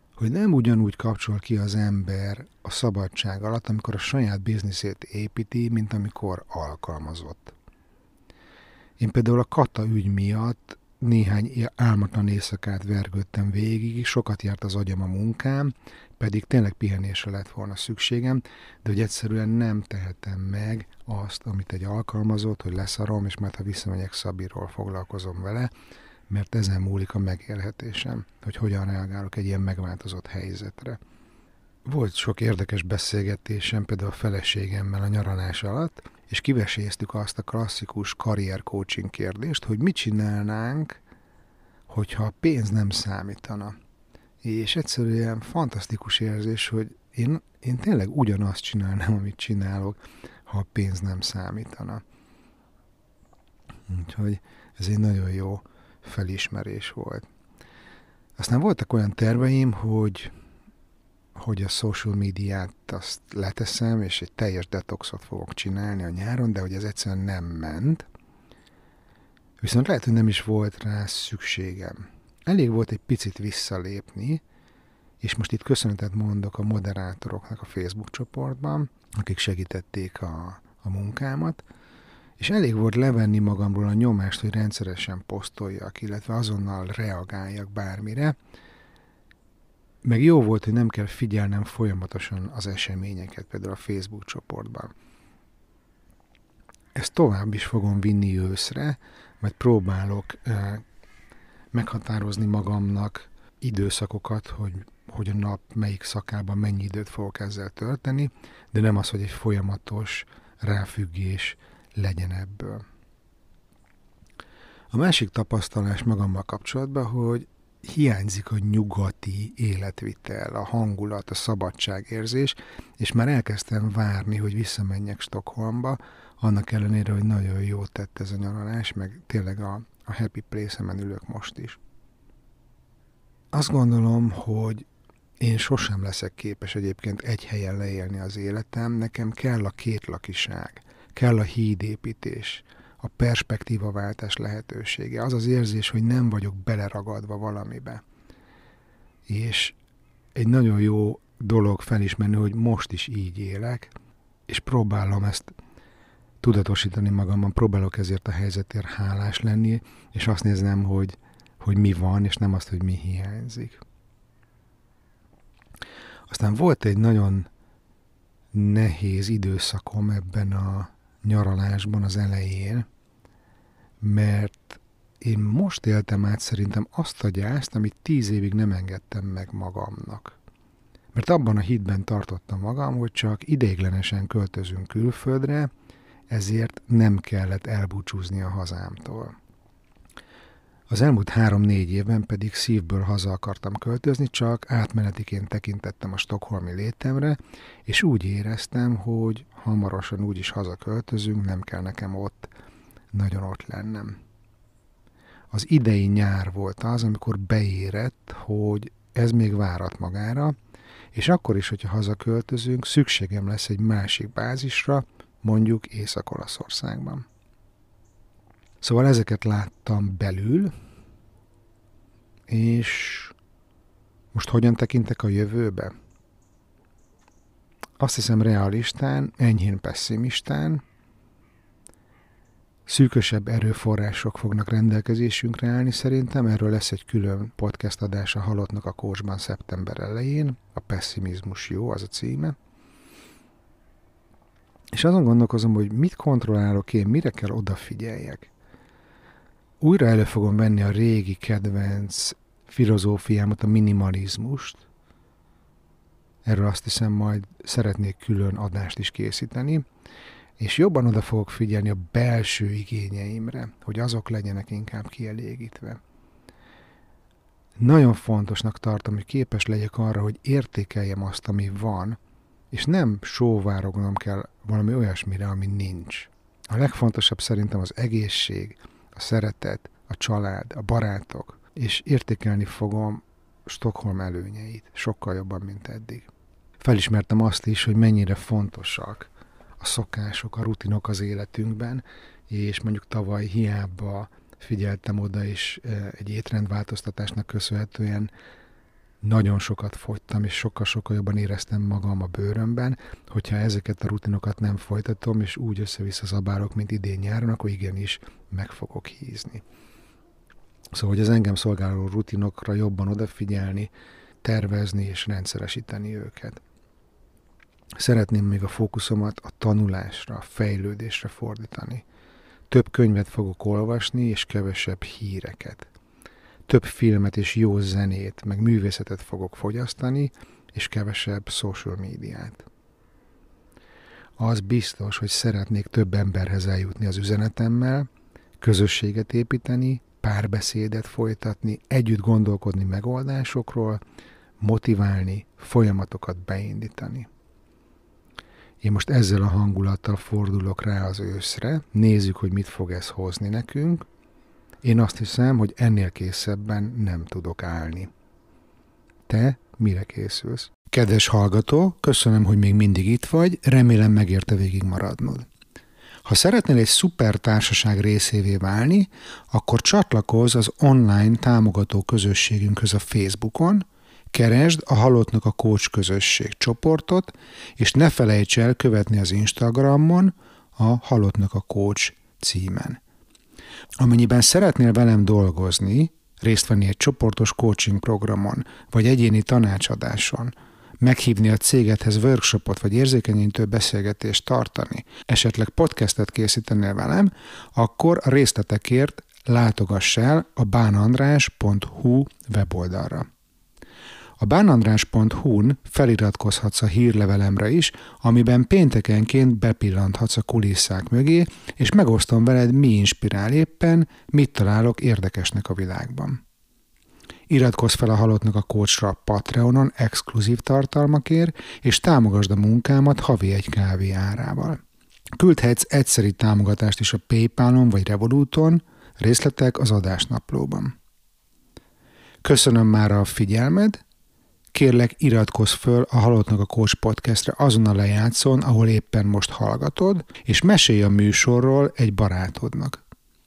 hogy nem ugyanúgy kapcsol ki az ember a szabadság alatt, amikor a saját bizniszét építi, mint amikor alkalmazott. Én például a Kata ügy miatt néhány álmatlan éjszakát vergődtem végig, sokat járt az agyam a munkám, pedig tényleg pihenésre lett volna szükségem, de hogy egyszerűen nem tehetem meg azt, amit egy alkalmazott, hogy leszarom, és majd ha visszamegyek Szabiról foglalkozom vele, mert ezen múlik a megélhetésem, hogy hogyan reagálok egy ilyen megváltozott helyzetre. Volt sok érdekes beszélgetésem például a feleségemmel a nyaralás alatt, és kiveséztük azt a klasszikus karrier coaching kérdést, hogy mit csinálnánk, hogyha a pénz nem számítana. És egyszerűen fantasztikus érzés, hogy én, én tényleg ugyanazt csinálnám, amit csinálok, ha a pénz nem számítana. Úgyhogy Ez egy nagyon jó felismerés volt. Aztán voltak olyan terveim, hogy hogy a social médiát azt leteszem, és egy teljes detoxot fogok csinálni a nyáron, de hogy ez egyszerűen nem ment. Viszont lehet, hogy nem is volt rá szükségem. Elég volt egy picit visszalépni, és most itt köszönetet mondok a moderátoroknak a Facebook csoportban, akik segítették a, a munkámat, és elég volt levenni magamról a nyomást, hogy rendszeresen posztoljak, illetve azonnal reagáljak bármire, meg jó volt, hogy nem kell figyelnem folyamatosan az eseményeket, például a Facebook csoportban. Ezt tovább is fogom vinni őszre, mert próbálok eh, meghatározni magamnak időszakokat, hogy, hogy a nap melyik szakában mennyi időt fogok ezzel tölteni, de nem az, hogy egy folyamatos ráfüggés legyen ebből. A másik tapasztalás magammal kapcsolatban, hogy hiányzik a nyugati életvitel, a hangulat, a szabadságérzés, és már elkezdtem várni, hogy visszamenjek Stockholmba, annak ellenére, hogy nagyon jó tett ez a nyaralás, meg tényleg a, a happy place-emen ülök most is. Azt gondolom, hogy én sosem leszek képes egyébként egy helyen leélni az életem, nekem kell a kétlakiság, kell a hídépítés, a perspektívaváltás lehetősége. Az az érzés, hogy nem vagyok beleragadva valamibe. És egy nagyon jó dolog felismerni, hogy most is így élek, és próbálom ezt tudatosítani magamban, próbálok ezért a helyzetért hálás lenni, és azt néznem, hogy, hogy mi van, és nem azt, hogy mi hiányzik. Aztán volt egy nagyon nehéz időszakom ebben a nyaralásban az elején, mert én most éltem át szerintem azt a gyászt, amit tíz évig nem engedtem meg magamnak. Mert abban a hitben tartottam magam, hogy csak ideiglenesen költözünk külföldre, ezért nem kellett elbúcsúzni a hazámtól. Az elmúlt három-négy évben pedig szívből haza akartam költözni, csak átmenetiként tekintettem a stokholmi létemre, és úgy éreztem, hogy hamarosan úgy is hazaköltözünk, nem kell nekem ott nagyon ott lennem. Az idei nyár volt az, amikor beérett, hogy ez még várat magára, és akkor is, hogyha hazaköltözünk, szükségem lesz egy másik bázisra, mondjuk Észak-Olaszországban. Szóval ezeket láttam belül, és most hogyan tekintek a jövőbe? Azt hiszem realistán, enyhén pessimistán, szűkösebb erőforrások fognak rendelkezésünkre állni szerintem. Erről lesz egy külön podcast adás a Halottnak a Kósban szeptember elején. A pessimizmus jó, az a címe. És azon gondolkozom, hogy mit kontrollálok én, mire kell odafigyeljek. Újra elő fogom venni a régi kedvenc filozófiámat, a minimalizmust. Erről azt hiszem majd szeretnék külön adást is készíteni és jobban oda fogok figyelni a belső igényeimre, hogy azok legyenek inkább kielégítve. Nagyon fontosnak tartom, hogy képes legyek arra, hogy értékeljem azt, ami van, és nem sóvárognom kell valami olyasmire, ami nincs. A legfontosabb szerintem az egészség, a szeretet, a család, a barátok, és értékelni fogom Stockholm előnyeit sokkal jobban, mint eddig. Felismertem azt is, hogy mennyire fontosak a szokások, a rutinok az életünkben, és mondjuk tavaly hiába figyeltem oda, és egy étrendváltoztatásnak köszönhetően nagyon sokat fogytam, és sokkal-sokkal jobban éreztem magam a bőrömben, hogyha ezeket a rutinokat nem folytatom, és úgy össze-vissza zabálok, mint idén nyáron, akkor igenis meg fogok hízni. Szóval, hogy az engem szolgáló rutinokra jobban odafigyelni, tervezni és rendszeresíteni őket. Szeretném még a fókuszomat a tanulásra, a fejlődésre fordítani. Több könyvet fogok olvasni, és kevesebb híreket. Több filmet és jó zenét, meg művészetet fogok fogyasztani, és kevesebb social médiát. Az biztos, hogy szeretnék több emberhez eljutni az üzenetemmel, közösséget építeni, párbeszédet folytatni, együtt gondolkodni megoldásokról, motiválni, folyamatokat beindítani. Én most ezzel a hangulattal fordulok rá az őszre, nézzük, hogy mit fog ez hozni nekünk, Én azt hiszem, hogy ennél készebben nem tudok állni. Te mire készülsz? Kedves hallgató, köszönöm, hogy még mindig itt vagy, remélem megérte végig maradnod. Ha szeretnél egy szuper társaság részévé válni, akkor csatlakozz az online támogató közösségünkhöz a Facebookon, keresd a Halottnak a Coach közösség csoportot, és ne felejts el követni az Instagramon a Halottnak a Coach címen. Amennyiben szeretnél velem dolgozni, részt venni egy csoportos coaching programon, vagy egyéni tanácsadáson, meghívni a cégedhez workshopot vagy érzékenyítő beszélgetést tartani, esetleg podcastet készítenél velem, akkor a részletekért látogass el a bánandrás.hu weboldalra. A bánandrás.hu-n feliratkozhatsz a hírlevelemre is, amiben péntekenként bepillanthatsz a kulisszák mögé, és megosztom veled, mi inspirál éppen, mit találok érdekesnek a világban. Iratkozz fel a Halottnak a Coachra Patreonon exkluzív tartalmakért, és támogasd a munkámat havi egy kávé árával. Küldhetsz egyszeri támogatást is a Paypalon vagy Revoluton, részletek az adásnaplóban. Köszönöm már a figyelmed, kérlek iratkozz föl a Halottnak a Coach podcastre azon a lejátszón, ahol éppen most hallgatod, és mesélj a műsorról egy barátodnak.